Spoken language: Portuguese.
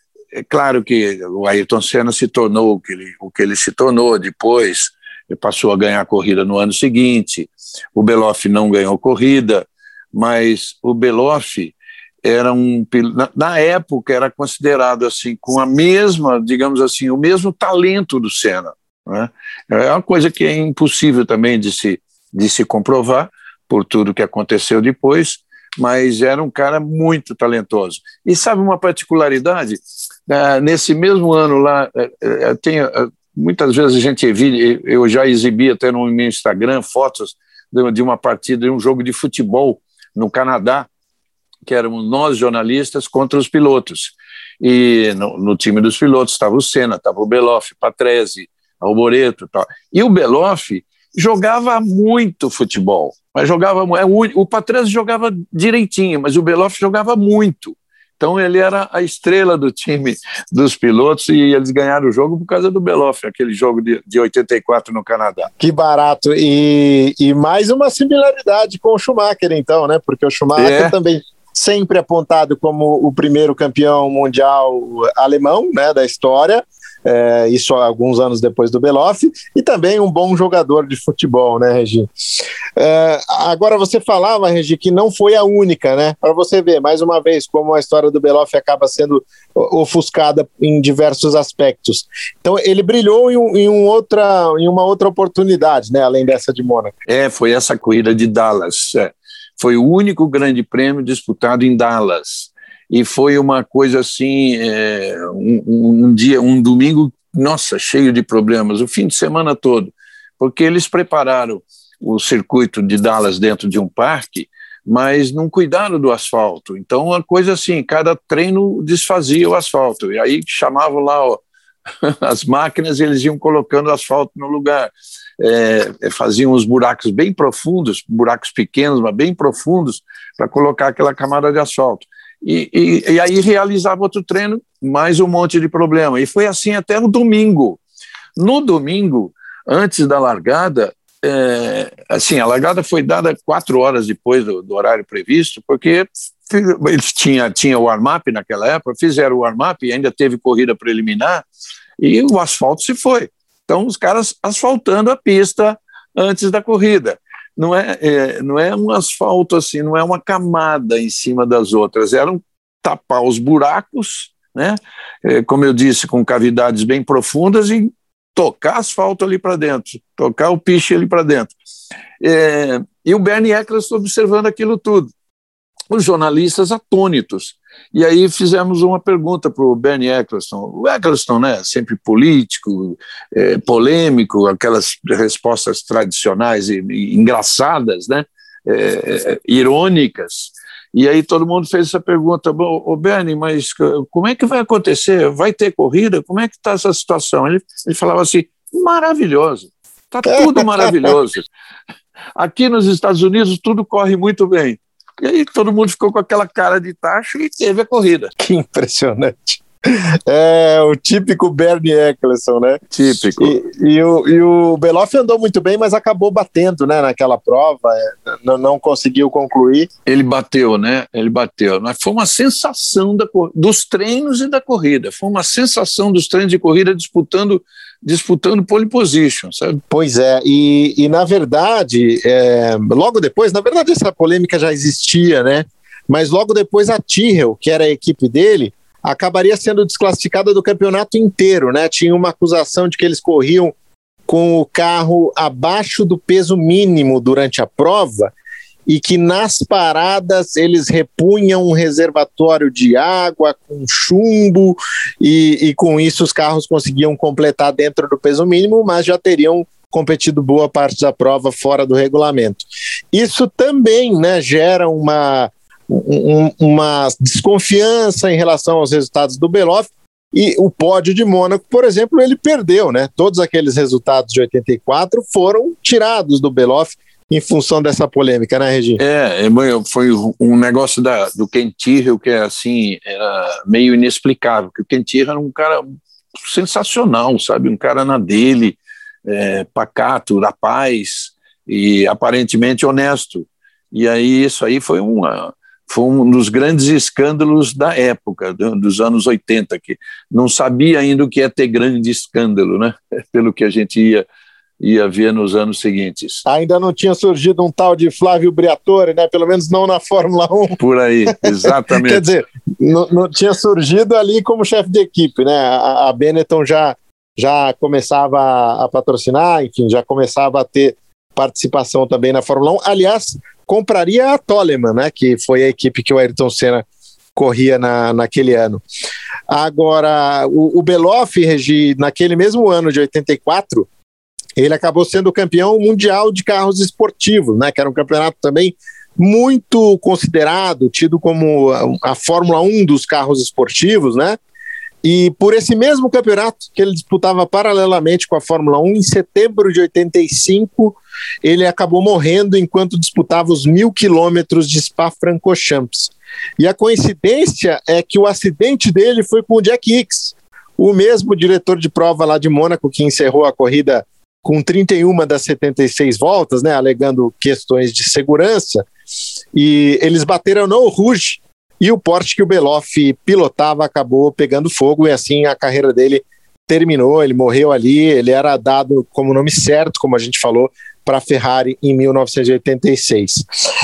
é claro que o Ayrton Senna se tornou o que ele, o que ele se tornou depois, passou a ganhar a corrida no ano seguinte. O Beloff não ganhou corrida, mas o Beloff era um na, na, época era considerado assim com a mesma digamos assim o mesmo talento do Senna né? é uma coisa que é impossível também de se de se comprovar por tudo que aconteceu depois mas era um cara muito talentoso e sabe uma particularidade é, nesse mesmo ano lá é, é, tem muitas vezes a gente evi, eu já exibi até no meu Instagram fotos de uma partida de um jogo de futebol no Canadá, que éramos nós jornalistas contra os pilotos. E no, no time dos pilotos estava o Senna, estava o Beloff, Patrese, Alboreto tal. E o Beloff jogava muito futebol, mas jogava é o, Patrese jogava direitinho, mas o Beloff jogava muito. Então ele era a estrela do time dos pilotos e eles ganharam o jogo por causa do Beloff, aquele jogo de, de 84 no Canadá. Que barato. E, e mais uma similaridade com o Schumacher, então, né? Porque o Schumacher é. também sempre apontado como o primeiro campeão mundial alemão né, da história é, isso alguns anos depois do Beloff, e também um bom jogador de futebol, né, Regi? É, agora, você falava, Regi, que não foi a única, né? Para você ver, mais uma vez, como a história do Beloff acaba sendo ofuscada em diversos aspectos. Então, ele brilhou em, em, um outra, em uma outra oportunidade, né, além dessa de Mônaco. É, foi essa corrida de Dallas. É. Foi o único grande prêmio disputado em Dallas e foi uma coisa assim, é, um, um, dia, um domingo, nossa, cheio de problemas, o fim de semana todo, porque eles prepararam o circuito de Dallas dentro de um parque, mas não cuidaram do asfalto. Então, a coisa assim, cada treino desfazia o asfalto, e aí chamavam lá ó, as máquinas e eles iam colocando asfalto no lugar. É, faziam os buracos bem profundos, buracos pequenos, mas bem profundos, para colocar aquela camada de asfalto e, e, e, aí realizava outro treino, mais um monte de problema. E foi assim até o domingo. No domingo, antes da largada, é, assim, a largada foi dada quatro horas depois do, do horário previsto, porque eles tinham tinha o warm-up naquela época, fizeram o warm-up e ainda teve corrida preliminar, e o asfalto se foi. Então, os caras asfaltando a pista antes da corrida não é, é, não é um asfalto assim, não é uma camada em cima das outras, eram tapar os buracos, né? É, como eu disse, com cavidades bem profundas e tocar asfalto ali para dentro, tocar o piche ali para dentro. É, e o Bernie Eccleston observando aquilo tudo. Os jornalistas atônitos. E aí fizemos uma pergunta para o Bernie Eccleston. O Eccleston, né, sempre político, é, polêmico, aquelas respostas tradicionais e, e engraçadas, né, é, irônicas. E aí todo mundo fez essa pergunta, o Bernie, mas como é que vai acontecer? Vai ter corrida? Como é que está essa situação? Ele, ele falava assim, maravilhoso, está tudo maravilhoso. Aqui nos Estados Unidos tudo corre muito bem. E aí todo mundo ficou com aquela cara de tacho e teve a corrida. Que impressionante. É o típico Bernie Eccleston, né? Típico. E, e, o, e o Beloff andou muito bem, mas acabou batendo, né, naquela prova, é, não, não conseguiu concluir. Ele bateu, né? Ele bateu. Mas foi uma sensação da, dos treinos e da corrida. Foi uma sensação dos treinos de corrida disputando disputando pole position, sabe? Pois é, e, e na verdade, é, logo depois, na verdade essa polêmica já existia, né? Mas logo depois a Tyrrell, que era a equipe dele, acabaria sendo desclassificada do campeonato inteiro, né? Tinha uma acusação de que eles corriam com o carro abaixo do peso mínimo durante a prova e que nas paradas eles repunham um reservatório de água com chumbo e, e com isso os carros conseguiam completar dentro do peso mínimo, mas já teriam competido boa parte da prova fora do regulamento. Isso também né, gera uma, um, uma desconfiança em relação aos resultados do Beloff, e o pódio de Mônaco, por exemplo, ele perdeu, né? Todos aqueles resultados de 84 foram tirados do Beloff em função dessa polêmica, né, Regi? É, é foi um negócio da, do Kentirro que é assim, era meio inexplicável, porque o Kentirro era um cara sensacional, sabe? Um cara na dele, é, pacato, da paz e aparentemente honesto. E aí isso aí foi uma foi um dos grandes escândalos da época, dos anos 80, que não sabia ainda o que é ter grande escândalo, né? Pelo que a gente ia ia ver nos anos seguintes. Ainda não tinha surgido um tal de Flávio Briatore, né? Pelo menos não na Fórmula 1. Por aí, exatamente. Quer dizer, não, não, tinha surgido ali como chefe de equipe, né? A, a Benetton já, já começava a, a patrocinar, enfim, já começava a ter participação também na Fórmula 1. Aliás, compraria a Toleman, né? Que foi a equipe que o Ayrton Senna corria na, naquele ano. Agora, o, o Beloff, Regi, naquele mesmo ano de 84, ele acabou sendo campeão mundial de carros esportivos, né? Que era um campeonato também muito considerado, tido como a, a Fórmula 1 dos carros esportivos, né? E por esse mesmo campeonato que ele disputava paralelamente com a Fórmula 1, em setembro de 85, ele acabou morrendo enquanto disputava os mil quilômetros de Spa-Francorchamps. E a coincidência é que o acidente dele foi com o Jack Hicks, o mesmo diretor de prova lá de Mônaco que encerrou a corrida com 31 das 76 voltas, né, alegando questões de segurança. E eles bateram no Rouge, e o Porsche que o Beloff pilotava acabou pegando fogo e assim a carreira dele terminou. Ele morreu ali. Ele era dado como nome certo, como a gente falou, para a Ferrari em 1986. Uh,